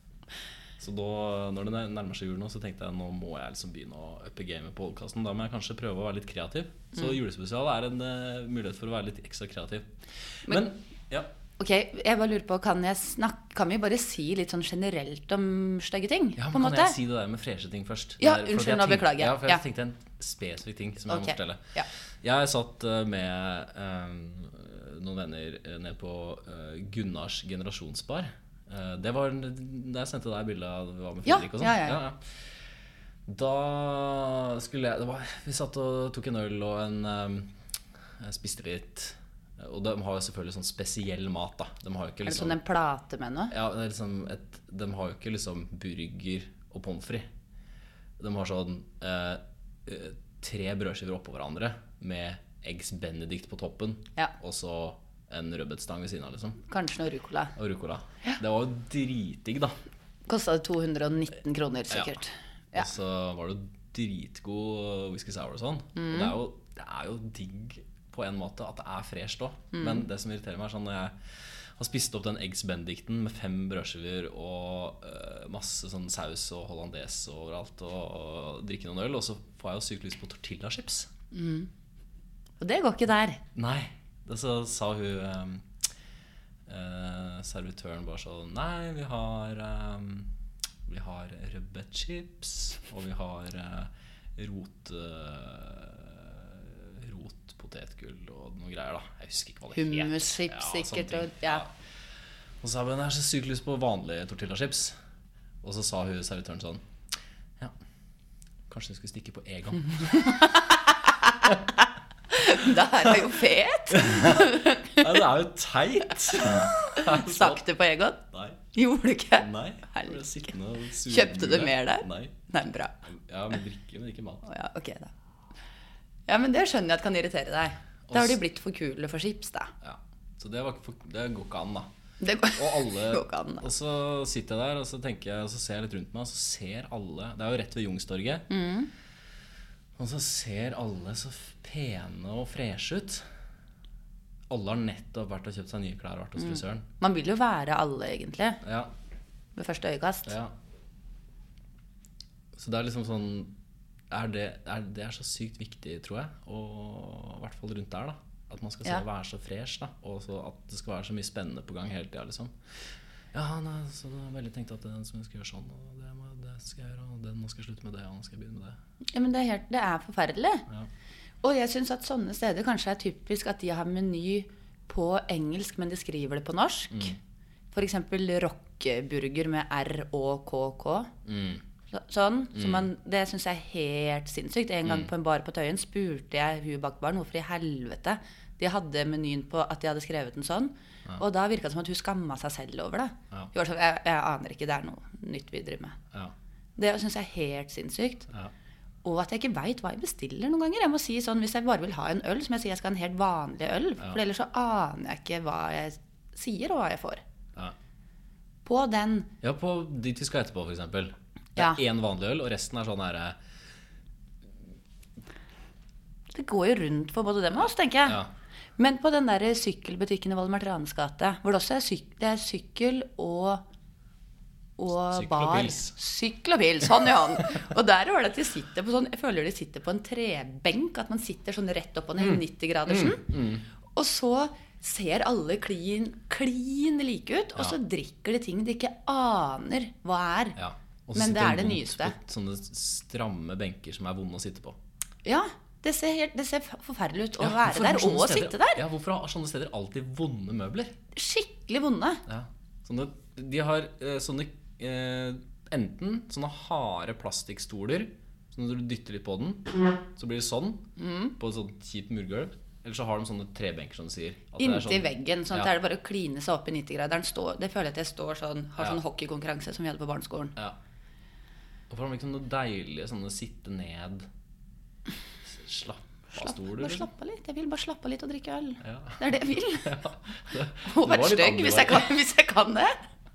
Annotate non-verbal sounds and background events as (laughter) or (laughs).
Så da, når det nærmer seg jul nå, så tenkte jeg nå må jeg liksom begynne å uppe gamet på podkasten. Da må jeg kanskje prøve å være litt kreativ. Mm. Så julespesial er en eh, mulighet for å være litt ekstra kreativ. Men, ja. Ok, jeg bare lurer på, kan, jeg snakke, kan vi bare si litt sånn generelt om stygge ting? ja, på en men måte? Kan jeg si det der med freshe ting først? Ja, Det er- for unnskyld, jeg nå tenkte- beklager jeg. Ja, for jeg Ja. tenkte en spesifikk ting som jeg Ok, må fortelle. ja. Jeg satt eh, med eh, noen venner eh, ned på eh, Gunnars generasjonsbar. Eh, det var en- da jeg sendte deg bilde av vi var med Ja, Fredrik og sånn. ja, ja, ja. Da skulle jeg det var, Vi satt og tok en øl og en eh, jeg spiste litt. Og de har jo selvfølgelig sånn spesiell mat, da. De har jo ikke Er det liksom sånn en plate med noe? ja, det er liksom et, De har jo ikke liksom burger og pommes frites. De har sånn eh, eh, tre brødskiver oppå hverandre med eggs benedict på toppen. Ja. Og så en rødbetstang ved siden av, liksom. Kanskje noe rucola. Og ruccola. Det var jo dritdigg, da. Kosta det 219 kroner, sikkert. Ja. Og så var det jo dritgod whisky sour og sånn. Og det er, jo, det er jo digg på en måte at det er fresht òg. Men det som irriterer meg, er sånn når jeg har spist opp den eggs benedicten med fem brødskiver og eh, masse sånn saus og hollandaise overalt, og, og drikke noen øl, og så får jeg jo sykt lyst på tortillachips. Mm. Og det går ikke der. Nei. Og så sa hun ehm, eh, servitøren bare sånn Nei, vi har ehm, Vi har rødbetchips, og vi har eh, rot eh, Rotpotetgull og noe greier, da. Jeg husker ikke hva det het. Hummuschips, Ja, sånne sikkert. ting. Og, ja. Og så sa jeg «Men jeg har så sykt lyst på vanlige tortillachips. Og så sa hun servitøren sånn Ja, kanskje du skulle stikke på (laughs) Egon. (laughs) Det her er jo fet! Nei, det er jo (laughs) teit! Sakte på Egon. sånn. Nei. Gjorde du ikke? Nei. Helvike. ble sittende og sure Kjøpte du mule. mer der? Nei. Nei, bra. Ja, men drikke, men ikke mat. Å Ja, ok da. Ja, men det skjønner jeg at kan irritere deg. Da har de blitt for kule for chips, da. Ja. Så det, var, ikke for- det går ikke an, da. Det går, Og alle (laughs) går ikke an. da. Og så sitter jeg der, og så tenker jeg, og så ser jeg litt rundt meg, og så ser alle Det er jo rett ved Youngstorget. Mm. Og så ser alle så f- pene og freshe ut. Alle har nettopp vært og kjøpt seg nye klær og vært Mm. hos frisøren. Man vil jo være alle, egentlig, Ja, ved første øyekast. ja. Så det er liksom sånn er det, er, det er så sykt viktig, tror jeg. Og i hvert fall rundt der, da. At man skal se Ja. å være så fresh, da. Og så at det skal være så mye spennende på gang hele tida, liksom. Ja, nei, så jeg har veldig tenkt at den som skal gjøre sånn, og det, må, det skal jeg gjøre, og det, nå skal jeg slutte med det, og nå skal jeg begynne med det. Ja, men det er, helt, det er forferdelig. Ja. Og jeg syns at sånne steder kanskje er typisk at de har meny på engelsk, men de skriver det på norsk. Mm. For F.eks. rockeburger med R og KK. Mm. Så- Sånn. Så man, det Mm. syns jeg er helt sinnssykt. En gang på en bar på Tøyen spurte jeg hun bak baren hvorfor i helvete de hadde menyen på at de hadde skrevet den sånn. Og da virka det som at hun skamma seg selv over det. Ja. Hun var sånn, jeg, jeg aner ikke, det er noe nytt vi driver med. Ja. Det syns jeg er helt sinnssykt. Ja. Og at jeg ikke veit hva jeg bestiller noen ganger. Jeg må si sånn, Hvis jeg bare vil ha en øl, så må jeg si jeg skal ha en helt vanlig øl. For ellers så aner jeg ikke hva jeg sier, og hva jeg får. Ja. På den Ja, på dit vi skal etterpå, f.eks. Det Ja. er én vanlig øl, og resten er sånn herre Det går jo rundt for både dem og oss, tenker jeg. Ja. Men på den der sykkelbutikken i Valdemar Tranes gate, hvor det også er, syk det er sykkel og og Sykkel og bar. pils. Sykkel og pils. Hånd i hånd. Og der var det at de sitter på sånn Jeg føler de sitter på en trebenk. At man sitter sånn rett opp og ned i Mm. 90-gradersen. Og så ser alle klin, klin like ut, og så drikker de ting de ikke aner hva er. Ja. Og så Men det sitter er det vondt nyeste. På sånne stramme benker som er vonde å sitte på. Ja, det ser, helt, det ser forferdelig ut å Ja, være hvorfor har der sånne og å steder- sitte der. sånn Ja, Hvorfor har sånne steder alltid vonde møbler? Skikkelig vonde. Ja. Sånne, de har eh, sånne eh, enten sånne harde plastikkstoler, så når du dytter litt på den, så blir det sånn Mm. på et sånt kjipt murgulv. Eller så har de sånne trebenker, som du sier. At det er Inntil sånn- veggen. Sånn at Ja. det er bare å kline seg opp i 90-graderen. stå- Det føler jeg at jeg står sånn, har sånn hockeykonkurranse som vi hadde på barneskolen. Ja. Hvorfor har de ikke noe deilig sånne sitte (laughs) ned Slapp av Slapp, stoler? liksom? bare slapp av litt. Jeg vil bare slappe av litt og drikke øl. Ja. Det er det jeg (laughs) vil. Ja. Det, det Og var være litt stygg hvis, jeg ambivalent. kan- hvis jeg kan det.